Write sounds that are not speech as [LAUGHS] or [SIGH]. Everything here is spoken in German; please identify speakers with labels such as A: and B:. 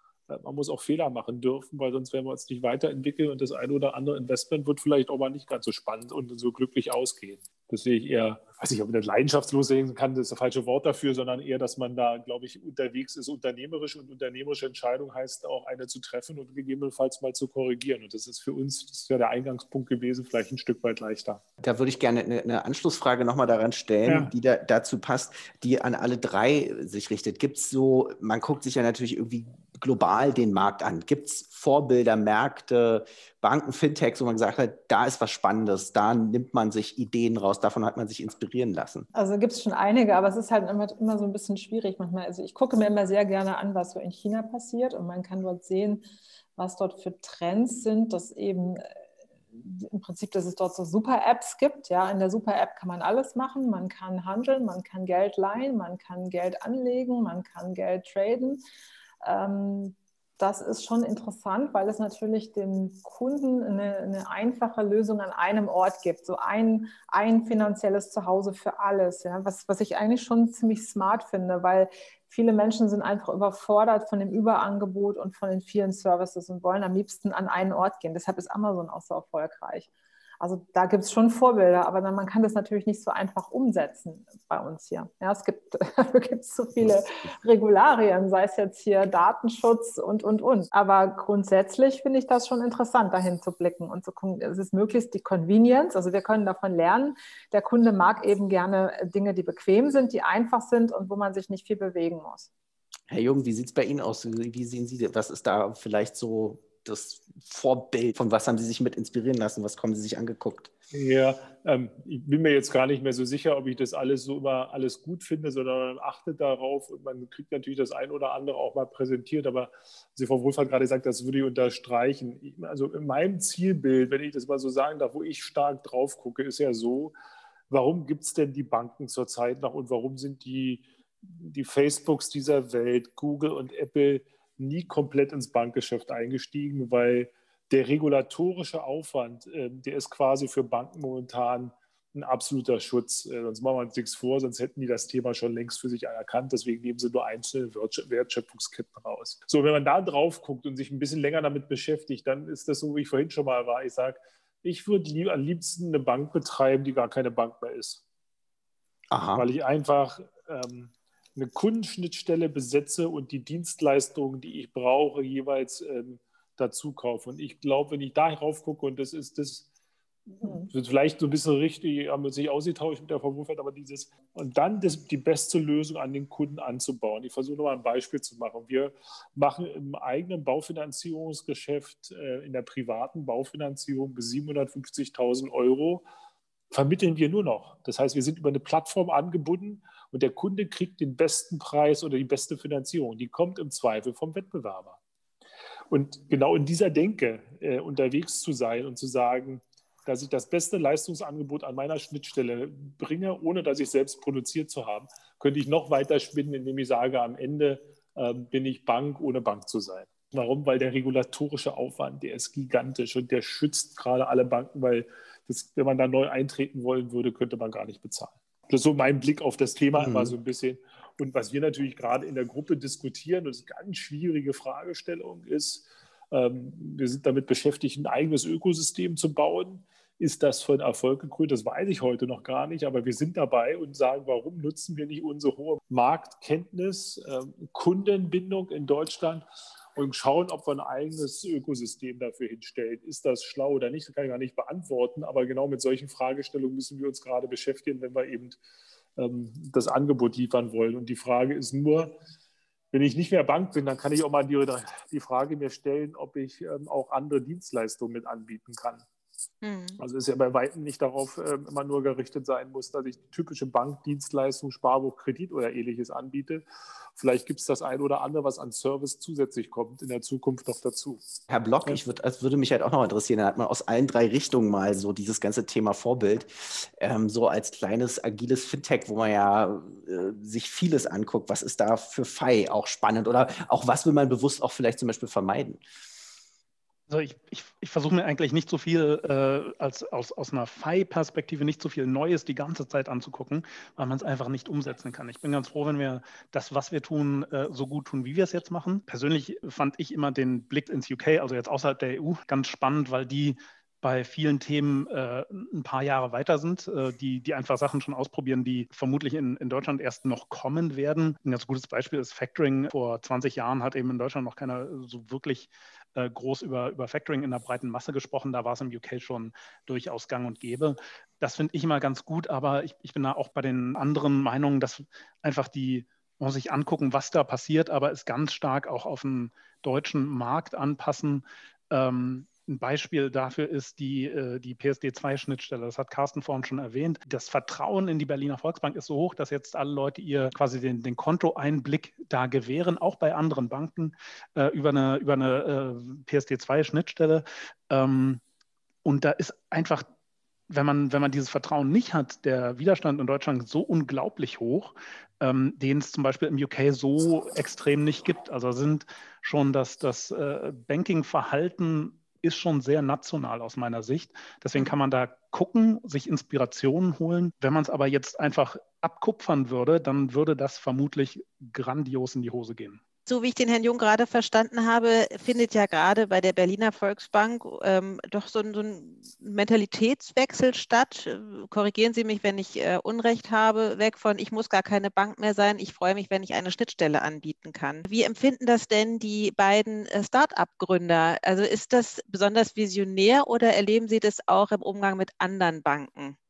A: äh, man muss auch Fehler machen dürfen, weil sonst werden wir uns nicht weiterentwickeln und das ein oder andere Investment wird vielleicht auch mal nicht ganz so spannend und so glücklich ausgehen. Das sehe ich eher weiß nicht, ob man das leidenschaftslos sehen kann, das ist das falsche Wort dafür, sondern eher, dass man da, glaube ich, unterwegs ist, unternehmerisch und unternehmerische Entscheidung heißt auch eine zu treffen und gegebenenfalls mal zu korrigieren. Und das ist für uns, das wäre der Eingangspunkt gewesen, vielleicht ein Stück weit leichter.
B: Da würde ich gerne eine, eine Anschlussfrage nochmal daran stellen, ja. die da, dazu passt, die an alle drei sich richtet. Gibt es so, man guckt sich ja natürlich irgendwie global den Markt an. Gibt es Vorbilder, Märkte, Banken, Fintechs, wo man gesagt hat, da ist was Spannendes, da nimmt man sich Ideen raus, davon hat man sich inspirieren lassen?
C: Also gibt es schon einige, aber es ist halt immer, immer so ein bisschen schwierig manchmal. Also ich gucke mir immer sehr gerne an, was so in China passiert und man kann dort sehen, was dort für Trends sind, dass eben äh, im Prinzip, dass es dort so Super-Apps gibt. Ja, in der Super-App kann man alles machen. Man kann handeln, man kann Geld leihen, man kann Geld anlegen, man kann Geld traden. Ähm, das ist schon interessant, weil es natürlich dem Kunden eine, eine, einfache Lösung an einem Ort gibt. So ein, ein finanzielles Zuhause für alles. Ja? Was, was ich eigentlich schon ziemlich smart finde, weil viele Menschen sind einfach überfordert von dem Überangebot und von den vielen Services und wollen am liebsten an einen Ort gehen. Deshalb ist Amazon auch so erfolgreich. Also da gibt es schon Vorbilder, aber dann, man kann das natürlich nicht so einfach umsetzen bei uns hier. Ja, es gibt, [LAUGHS] gibt so viele Regularien, sei es jetzt hier Datenschutz und, und, und. Aber grundsätzlich finde ich das schon interessant, dahin zu blicken und zu gucken, es ist möglichst die Convenience, also wir können davon lernen. Der Kunde mag eben gerne Dinge, die bequem sind, die einfach sind und wo man sich nicht viel bewegen muss.
B: Herr Jung, wie sieht es bei Ihnen aus? Wie sehen Sie, was ist da vielleicht so das Vorbild? Von was haben Sie sich mit inspirieren lassen? Was haben Sie sich angeguckt?
A: Ja, ähm, ich bin mir jetzt gar nicht mehr so sicher, ob ich das alles so immer alles gut finde, sondern man achtet darauf und man kriegt natürlich das ein oder andere auch mal präsentiert. Aber Sie, Frau Wohlfahrt, gerade gesagt, das würde ich unterstreichen. Ich, also in meinem Zielbild, wenn ich das mal so sagen darf, wo ich stark drauf gucke, ist ja so, warum gibt es denn die Banken zurzeit noch und warum sind die, die Facebooks dieser Welt, Google und Apple, nie komplett ins Bankgeschäft eingestiegen, weil der regulatorische Aufwand, äh, der ist quasi für Banken momentan ein absoluter Schutz. Äh, sonst machen wir uns nichts vor, sonst hätten die das Thema schon längst für sich erkannt. Deswegen nehmen sie nur einzelne Wertschöpfungsketten raus. So, wenn man da drauf guckt und sich ein bisschen länger damit beschäftigt, dann ist das so, wie ich vorhin schon mal war. Ich sage, ich würde lieb, am liebsten eine Bank betreiben, die gar keine Bank mehr ist. Aha. Weil ich einfach ähm, eine Kundenschnittstelle besetze und die Dienstleistungen, die ich brauche, jeweils ähm, dazu kaufe. Und ich glaube, wenn ich darauf gucke, und das ist das, mhm. wird vielleicht so ein bisschen richtig, haben wir sich ausgetauscht mit der Wurfeld, aber dieses, und dann das, die beste Lösung an den Kunden anzubauen. Ich versuche nochmal ein Beispiel zu machen. Wir machen im eigenen Baufinanzierungsgeschäft, äh, in der privaten Baufinanzierung bis 750.000 Euro vermitteln wir nur noch. Das heißt, wir sind über eine Plattform angebunden und der Kunde kriegt den besten Preis oder die beste Finanzierung. Die kommt im Zweifel vom Wettbewerber. Und genau in dieser Denke äh, unterwegs zu sein und zu sagen, dass ich das beste Leistungsangebot an meiner Schnittstelle bringe, ohne dass ich selbst produziert zu haben, könnte ich noch weiter spinnen, indem ich sage, am Ende äh, bin ich Bank, ohne Bank zu sein. Warum? Weil der regulatorische Aufwand, der ist gigantisch und der schützt gerade alle Banken, weil das, wenn man da neu eintreten wollen würde, könnte man gar nicht bezahlen. Das ist so mein Blick auf das Thema mhm. immer so ein bisschen. Und was wir natürlich gerade in der Gruppe diskutieren, und das ist eine ganz schwierige Fragestellung, ist, ähm, wir sind damit beschäftigt, ein eigenes Ökosystem zu bauen. Ist das von Erfolg gekrönt? Das weiß ich heute noch gar nicht, aber wir sind dabei und sagen, warum nutzen wir nicht unsere hohe Marktkenntnis, ähm, Kundenbindung in Deutschland und schauen, ob wir ein eigenes Ökosystem dafür hinstellen. Ist das schlau oder nicht? Das kann ich gar nicht beantworten, aber genau mit solchen Fragestellungen müssen wir uns gerade beschäftigen, wenn wir eben ähm, das Angebot liefern wollen. Und die Frage ist nur, wenn ich nicht mehr Bank bin, dann kann ich auch mal die, die Frage mir stellen, ob ich ähm, auch andere Dienstleistungen mit anbieten kann. Mhm. Also ist ja bei Weitem nicht darauf äh, immer nur gerichtet sein muss, dass ich typische Bankdienstleistung, Sparbuch, Kredit oder ähnliches anbiete. Vielleicht gibt es das ein oder andere, was an Service zusätzlich kommt in der Zukunft noch dazu.
B: Herr Block, ich würd, das würde mich halt auch noch interessieren. Da hat man aus allen drei Richtungen mal so dieses ganze Thema Vorbild, ähm, so als kleines agiles Fintech, wo man ja äh, sich vieles anguckt. Was ist da für FI auch spannend oder auch was will man bewusst auch vielleicht zum Beispiel vermeiden?
D: Also ich, ich, ich versuche mir eigentlich nicht so viel äh, als aus, aus einer FI-Perspektive nicht so viel Neues die ganze Zeit anzugucken, weil man es einfach nicht umsetzen kann. Ich bin ganz froh, wenn wir das, was wir tun, äh, so gut tun, wie wir es jetzt machen. Persönlich fand ich immer den Blick ins UK, also jetzt außerhalb der EU, ganz spannend, weil die bei vielen Themen äh, ein paar Jahre weiter sind, äh, die, die einfach Sachen schon ausprobieren, die vermutlich in, in Deutschland erst noch kommen werden. Ein ganz gutes Beispiel ist Factoring. Vor 20 Jahren hat eben in Deutschland noch keiner so wirklich äh, groß über, über Factoring in der breiten Masse gesprochen. Da war es im UK schon durchaus gang und gäbe. Das finde ich immer ganz gut, aber ich, ich bin da auch bei den anderen Meinungen, dass einfach die, man muss sich angucken, was da passiert, aber es ganz stark auch auf den deutschen Markt anpassen. Ähm, ein Beispiel dafür ist die, äh, die PSD2-Schnittstelle. Das hat Carsten vorhin schon erwähnt. Das Vertrauen in die Berliner Volksbank ist so hoch, dass jetzt alle Leute ihr quasi den, den Kontoeinblick da gewähren, auch bei anderen Banken äh, über eine, über eine äh, PSD2-Schnittstelle. Ähm, und da ist einfach wenn man, wenn man dieses Vertrauen nicht hat, der Widerstand in Deutschland so unglaublich hoch, ähm, den es zum Beispiel im UK so extrem nicht gibt. Also sind schon das, das Banking-Verhalten ist schon sehr national aus meiner Sicht. Deswegen kann man da gucken, sich Inspirationen holen. Wenn man es aber jetzt einfach abkupfern würde, dann würde das vermutlich grandios in die Hose gehen
E: so wie ich den Herrn Jung gerade verstanden habe, findet ja gerade bei der Berliner Volksbank ähm, doch so ein, so ein, Mentalitätswechsel statt. Korrigieren Sie mich, wenn ich äh, Unrecht habe, weg von ich muss gar keine Bank mehr sein, ich freue mich, wenn ich eine Schnittstelle anbieten kann. Wie empfinden das denn die beiden äh, Start-up-Gründer? Also ist das besonders visionär oder erleben Sie das auch im Umgang mit anderen Banken?